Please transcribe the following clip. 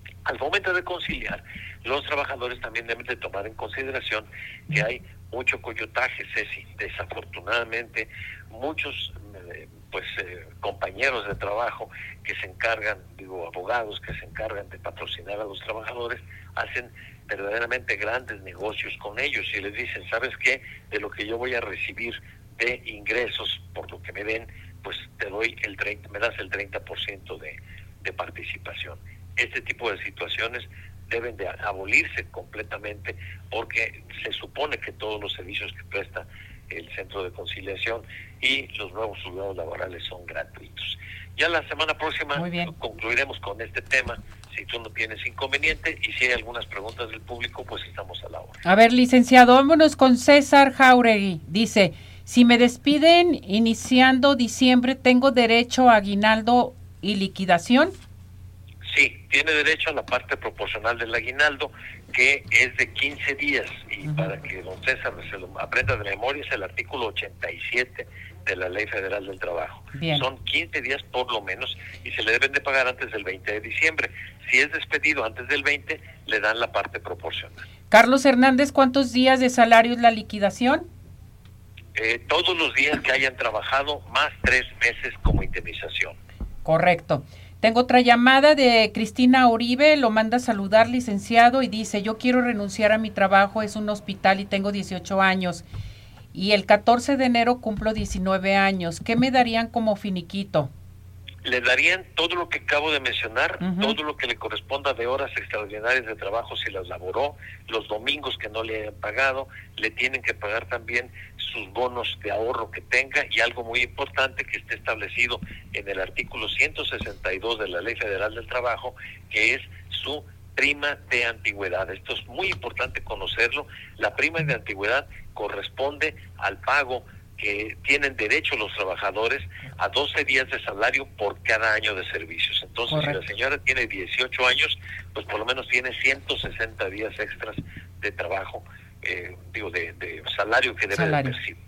Al momento de conciliar, los trabajadores también deben de tomar en consideración que hay mucho coyotaje, Ceci. Desafortunadamente, muchos eh, pues eh, compañeros de trabajo que se encargan, digo, abogados que se encargan de patrocinar a los trabajadores, hacen verdaderamente grandes negocios con ellos y les dicen, ¿sabes qué? De lo que yo voy a recibir de ingresos por lo que me den, pues te doy el 30, me das el 30% de, de participación. Este tipo de situaciones deben de abolirse completamente porque se supone que todos los servicios que presta el centro de conciliación y los nuevos juzgados laborales son gratuitos. Ya la semana próxima concluiremos con este tema, si tú no tienes inconveniente y si hay algunas preguntas del público, pues estamos a la hora. A ver, licenciado, vámonos con César Jauregui. Dice, si me despiden iniciando diciembre, ¿tengo derecho a aguinaldo y liquidación? Sí, tiene derecho a la parte proporcional del aguinaldo, que es de 15 días. Y para que don César se lo aprenda de memoria, es el artículo 87 de la Ley Federal del Trabajo. Son 15 días por lo menos y se le deben de pagar antes del 20 de diciembre. Si es despedido antes del 20, le dan la parte proporcional. Carlos Hernández, ¿cuántos días de salario es la liquidación? Eh, todos los días que hayan trabajado más tres meses como indemnización. Correcto. Tengo otra llamada de Cristina Uribe, lo manda a saludar, licenciado, y dice, yo quiero renunciar a mi trabajo, es un hospital y tengo 18 años. Y el 14 de enero cumplo 19 años. ¿Qué me darían como finiquito? le darían todo lo que acabo de mencionar, todo lo que le corresponda de horas extraordinarias de trabajo si las laboró, los domingos que no le hayan pagado, le tienen que pagar también sus bonos de ahorro que tenga y algo muy importante que esté establecido en el artículo 162 de la Ley Federal del Trabajo, que es su prima de antigüedad. Esto es muy importante conocerlo. La prima de antigüedad corresponde al pago que tienen derecho los trabajadores a 12 días de salario por cada año de servicios. Entonces, si la señora tiene 18 años, pues por lo menos tiene 160 días extras de trabajo, eh, digo, de, salario que debe percibir.